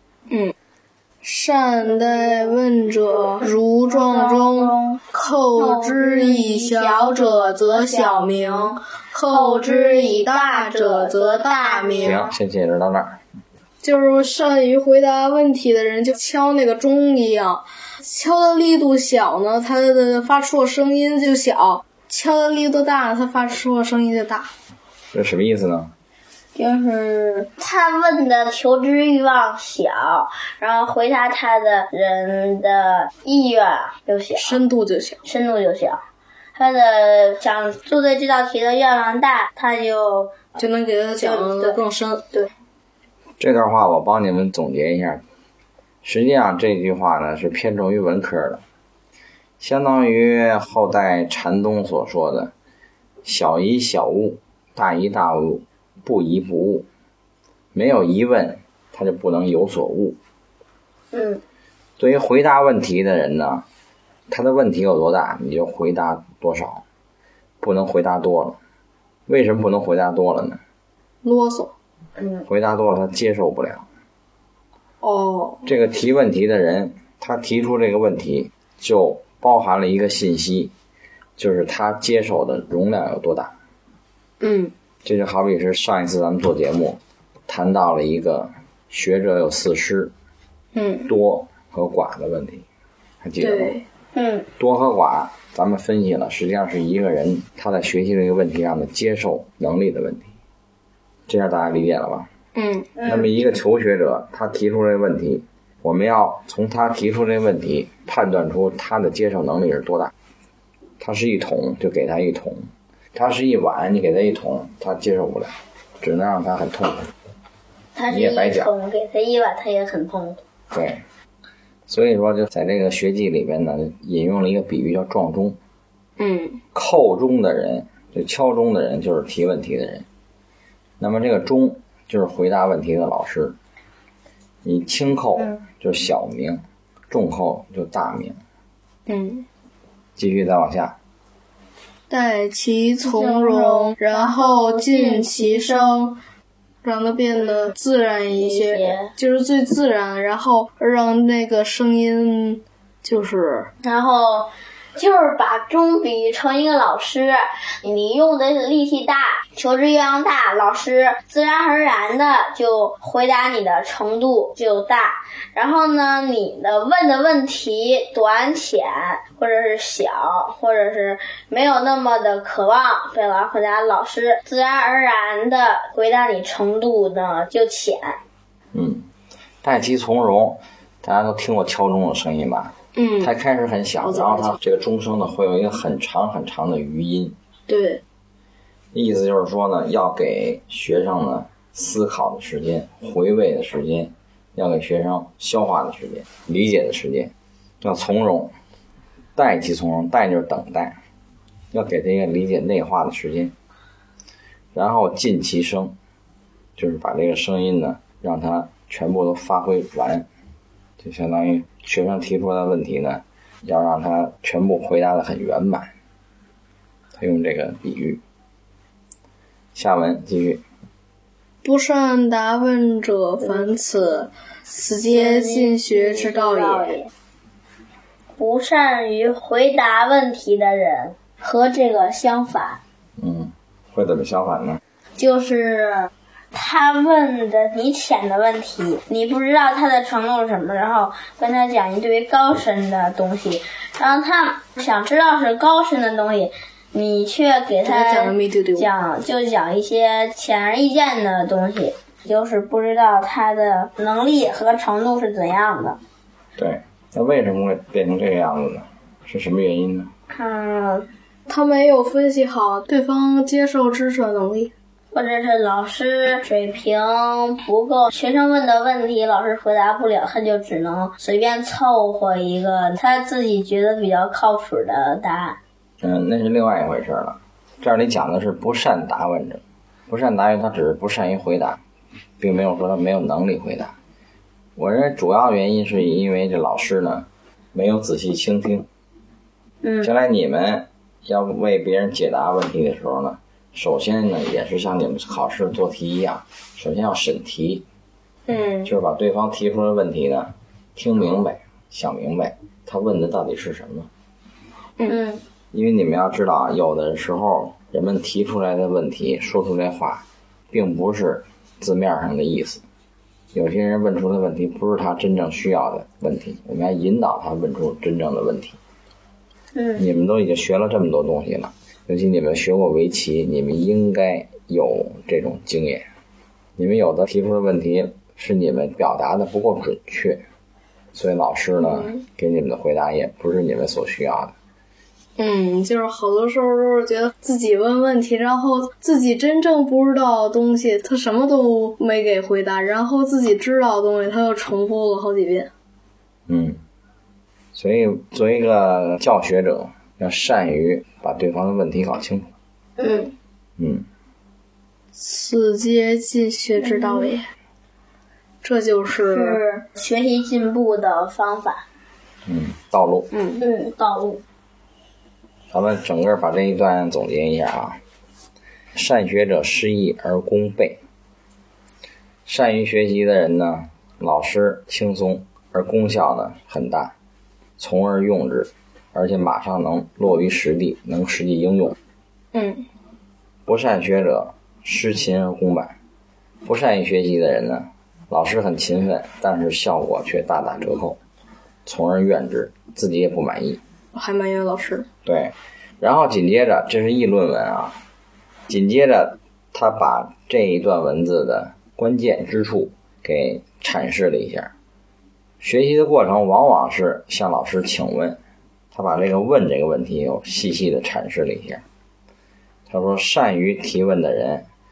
善待问者如撞钟，扣之以小者则小名，扣之以大者则大名。行，先解释到这儿。就是善于回答问题的人，就敲那个钟一样，敲的力度小呢，它的发出的声音就小；敲的力度大呢，它发出的声音就大。这什么意思呢？就是他问的求知欲望小，然后回答他的人的意愿就小，深度就小，深度就小。他的想做对这道题的愿望大，他就就能给他讲对的对更深。这段话我帮你们总结一下。实际上这句话呢是偏重于文科的，相当于后代禅宗所说的“小疑小悟，大疑大悟，不疑不悟”。没有疑问，他就不能有所悟。嗯对于回答问题的人呢，他的问题有多大，你就回答多少，不能回答多了。为什么不能回答多了呢？啰嗦嗯回答多了他接受不了。哦，这个提问题的人，他提出这个问题就包含了一个信息，就是他接受的容量有多大。嗯这就好比是上一次咱们做节目谈到了一个学者有四失，嗯，多和寡的问题，还记得吗？对，嗯多和寡，咱们分析了，实际上是一个人他在学习这个问题上的接受能力的问题。这样大家理解了吧？嗯那么一个求学者，他提出这个问题，我们要从他提出这个问题判断出他的接受能力是多大。他是一桶，就给他一桶；他是一碗，你给他一桶，他接受不了，只能让他很痛苦。他是你也白一讲桶给他一碗，他也很痛苦。对，所以说就在这个学记里边呢，引用了一个比喻叫撞钟。嗯扣钟的人，就敲钟的人，就是提问题的人。那么这个钟就是回答问题的老师。你轻扣就是小名，重扣就大名。嗯，继续再往下，待其从容，然后尽其声。让它变得自然一一些些，就是最自然，然后让那个声音就是然后就是把钟比喻成一个老师，你用的力气大，求知欲望大，老师自然而然的就回答你的程度就大。然后呢，你的问的问题短浅，或者是小，或者是没有那么的渴望被老师回答，老师自然而然的回答你程度呢就浅。嗯，待其从容，大家都听过敲钟的声音吧？嗯，它开始很小，然后它这个钟声呢会有一个很长很长的余音。对，意思就是说呢，要给学生呢思考的时间、回味的时间，要给学生消化的时间、理解的时间，要从容，待其从容，待就是等待，要给这个理解内化的时间，然后尽其声，就是把这个声音呢让它全部都发挥完，就相当于学生提出来的问题呢，要让他全部回答的很圆满。他用这个比喻。下文继续，不善答问者反此，此皆进学之道也。。不善于回答问题的人和这个相反，嗯，会怎么相反呢？就是他问的你浅的问题，你不知道他的程度是什么，然后跟他讲一堆高深的东西，然后他想知道是高深的东西，你却给他他讲的没丢丢讲就讲一些显而易见的东西，就是不知道他的能力和程度是怎样的。对，那为什么会变成这个样子呢？是什么原因呢？看，他没有分析好对方接受知识的能力。或者是老师水平不够，学生问的问题老师回答不了，他就只能随便凑合一个他自己觉得比较靠谱的答案。嗯，那是另外一回事儿了。这儿你讲的是不善答问者，不善答问他只是不善于回答，并没有说他没有能力回答。我认为主要原因是因为这老师呢没有仔细倾听。嗯将来你们要为别人解答问题的时候呢，首先呢也是像你们考试做题一样，首先要审题，嗯就是把对方提出的问题呢听明白、想明白，他问的到底是什么。嗯因为你们要知道啊，有的时候人们提出来的问题、说出来的话，并不是字面上的意思。有些人问出的问题不是他真正需要的问题，我们要引导他问出真正的问题。嗯你们都已经学了这么多东西了，尤其你们学过围棋，你们应该有这种经验。你们有的提出的问题是你们表达的不够准确，所以老师呢给你们的回答也不是你们所需要的。嗯，就是好多时候都是觉得自己问问题，然后自己真正不知道的东西，他什么都没给回答，然后自己知道的东西他又重复了好几遍。嗯，所以作为一个教学者，要善于把对方的问题搞清楚。嗯，嗯，此皆进学之道也，这嗯就是是学习进步的方法。道路。嗯，道路。咱们整个把这一段总结一下啊。善学者失意而功倍。善于学习的人呢，老师轻松，而功效呢很大，从而用之，而且马上能落于实地，能实际应用。嗯不善学者失勤而功败。不善于学习的人呢，老师很勤奋，但是效果却大打折扣，从而怨之，自己也不满意。还埋怨老师。对，然后紧接着这是议论文啊，紧接着他把这一段文字的关键之处给阐释了一下。学习的过程往往是向老师请问，他把这个“问”这个问题又细细的阐释了一下。他说：“善于提问的人，